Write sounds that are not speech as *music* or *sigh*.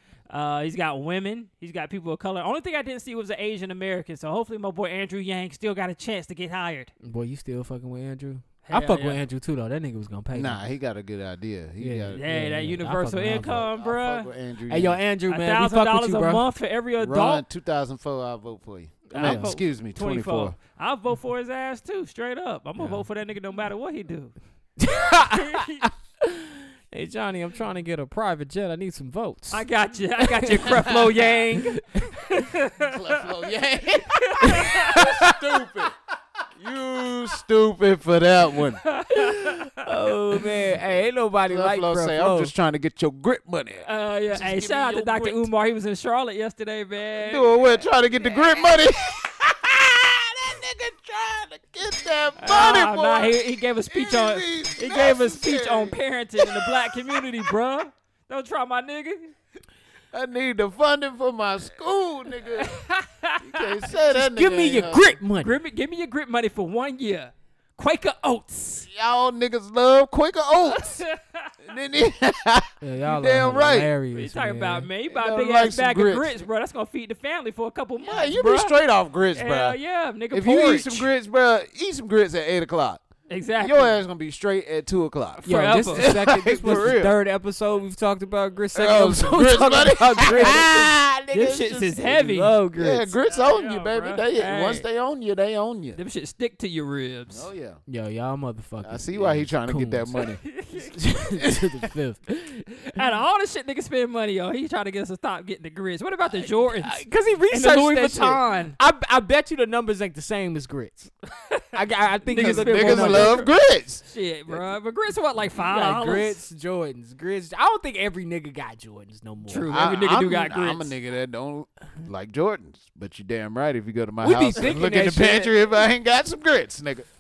Uh, he's got women. He's got people of color. Only thing I didn't see was an Asian American. So hopefully, my boy Andrew Yang still got a chance to get hired. Boy, you still fucking with Andrew? I Hell fuck yeah. with Andrew too though. That nigga was gonna pay. me. uh, nah, he got a good idea. He Yeah, got. yeah, Hey, yeah. that I universal fucking love income, I fuck bruh. with Andrew. Hey yo, Yang. Andrew, A man, we thousand fuck with dollars you, a bro. month for every adult. Ron, 2004. I'll vote for you. I'll Man, vote- excuse me, 24. I'll vote for his ass too, straight up. I'm gonna vote for that nigga no matter what he do. Hey Johnny, I'm trying to get a private jet. I need some votes. I got you. I got you, *laughs* Creflo Yang. *laughs* You stupid for that one. oh man, hey, ain't nobody like Buffalo Creflo. say, I'm just trying to get your grip money. Uh, yeah. Hey, shout out to Dr. Umar. He was in Charlotte yesterday, man. Doing what? Trying to get the grip money. *laughs* *laughs* Ah, nah, he, he gave a speech on he gave a speech on parenting in the black community, bruh. Don't try my nigga. I need the funding for my school, *laughs* nigga. You can't say that. Give nigga uh, me ain't your hungry. grip money. Give me, give me your grip money for one year. Quaker Oats. *laughs* Y'all niggas love Quaker Oats. and then he, *laughs* Yeah, y'all damn are right. What you hilarious, talking about, man? You buy a Nothing big like ass some bag grits. of grits, bro. That's gonna feed the family for a couple months. Nah, you bruh. be straight off grits, bro. Hell yeah, nigga. If you porridge. eat some grits, bro, eat some grits at eight o'clock. exactly. Your ass gonna be straight at two o'clock. Yo, this is forever. the *laughs* second, this was For the real. third episode we've talked about grits. Second Oh, episode grits, talking buddy. *laughs* about grits. Ah, Them shits is heavy. Love Yeah, grits. grits Hell on yeah, you, baby. bruh. They Hey. once they own you, they own you. Them shit stick to your ribs. Oh yeah. Yo, y'all motherfuckers. I see why he is trying to get that coons. money. *laughs* to the fifth. Out of all the shit niggas spend money on, he trying to get us to stop getting the grits. What about the Jordans? *laughs* Cause he and the researched Louis that shit. Vuitton. I I bet you the numbers ain't the same as grits. I, got- I think Niggas he's a spit big more one. money. love grits. Shit, bro. But grits what like five Yeah, dollars. grits, Jordans, grits. I don't think every nigga got Jordans no more. True. I, Every nigga do I'm- got grits. I'm a nigga that don't like Jordans, but you damn right if you go to my We be house and thinking look in the that shit. pantry if I ain't got some grits, nigga.